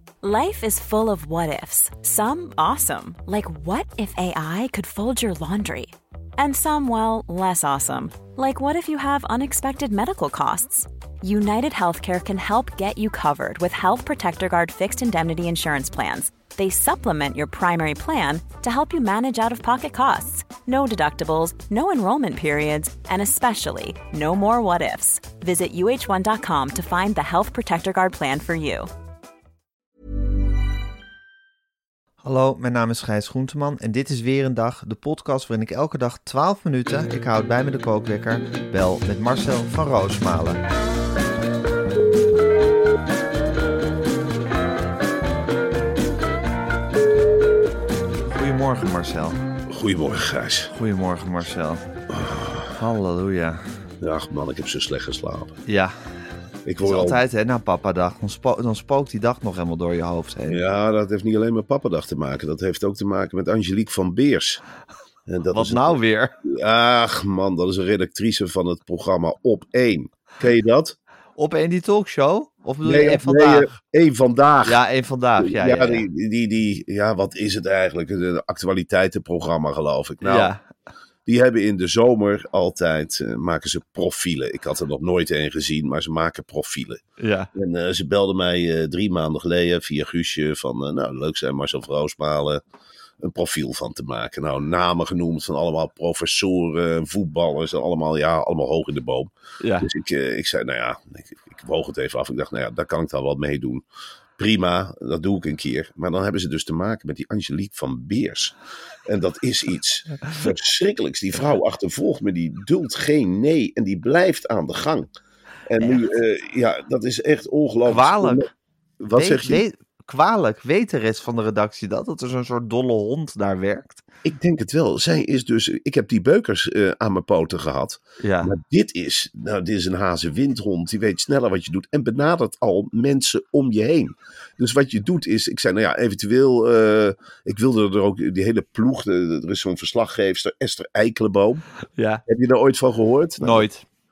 Life is full of what-ifs. Some awesome, like what if AI could fold your laundry? And some, well, less awesome, like what if you have unexpected medical costs? United Healthcare can help get you covered with Health Protector Guard fixed indemnity insurance plans. They supplement your primary plan to help you manage out of pocket costs. No deductibles, no enrollment periods, and especially no more what ifs. Visit uh1.com to find the Health Protector Guard plan for you. Hallo, mijn naam is Gijs Groenteman en dit is weer een dag, de podcast waarin ik elke dag 12 minuten, ik houd bij me de kookwekker, bel met Marcel van Roosmalen. Goedemorgen Marcel. Goedemorgen, Gijs. Goedemorgen Marcel. Halleluja. Ach man, ik heb zo slecht geslapen. Ja, Ik word al... altijd hè, na papadag, dan, dan spookt die dag nog helemaal door je hoofd heen. Ja, dat heeft niet alleen met Pappadag te maken. Dat heeft ook te maken met Angelique van Beers. En dat Wat is nou weer? Ach man, dat is een redactrice van het programma Op 1. Ken je dat? Op een die talkshow? Of bedoel je Nee, één nee, vandaag? één vandaag. Ja, één vandaag. Ja, ja, ja. Die, die, die, ja, wat is het eigenlijk? Een actualiteitenprogramma, geloof ik. Nou, ja. die hebben in de zomer altijd, eh, maken ze profielen. Ik had er nog nooit een gezien, maar ze maken profielen. ja. En eh, ze belde mij eh, drie maanden geleden via Guusje van, nou leuk zijn Marcel Roosmalen een profiel van te maken. Nou, namen genoemd van allemaal professoren, voetballers, allemaal, ja, allemaal hoog in de boom. ja. Dus ik, eh, ik zei, nou ja, ik, ik woog het even af. Ik dacht, nou ja, daar kan ik dan wel mee doen. Prima, dat doe ik een keer. Maar dan hebben ze dus te maken met die Angelique van Beers. En dat is iets verschrikkelijks. Die vrouw achtervolgt me, die duldt geen nee en die blijft aan de gang. En nu, eh, ja, dat is echt ongelooflijk. Kwalijk. Wat Weet- zeg je? weet- kwalijk. Weet de rest van de redactie dat? Dat er zo'n soort dolle hond daar werkt? Ik denk het wel. Zij is dus, ik heb die beukers eh, aan mijn poten gehad. Ja. Maar dit is, nou, dit is een hazenwindhond. Die weet sneller wat je doet. En benadert al mensen om je heen. Dus wat je doet is, ik zei, nou ja, eventueel, eh, ik wilde er ook, die hele ploeg, de- er is zo'n verslaggeefster, Esther Eikelenboom. ja. Heb je daar ooit van gehoord? Nou, Nooit.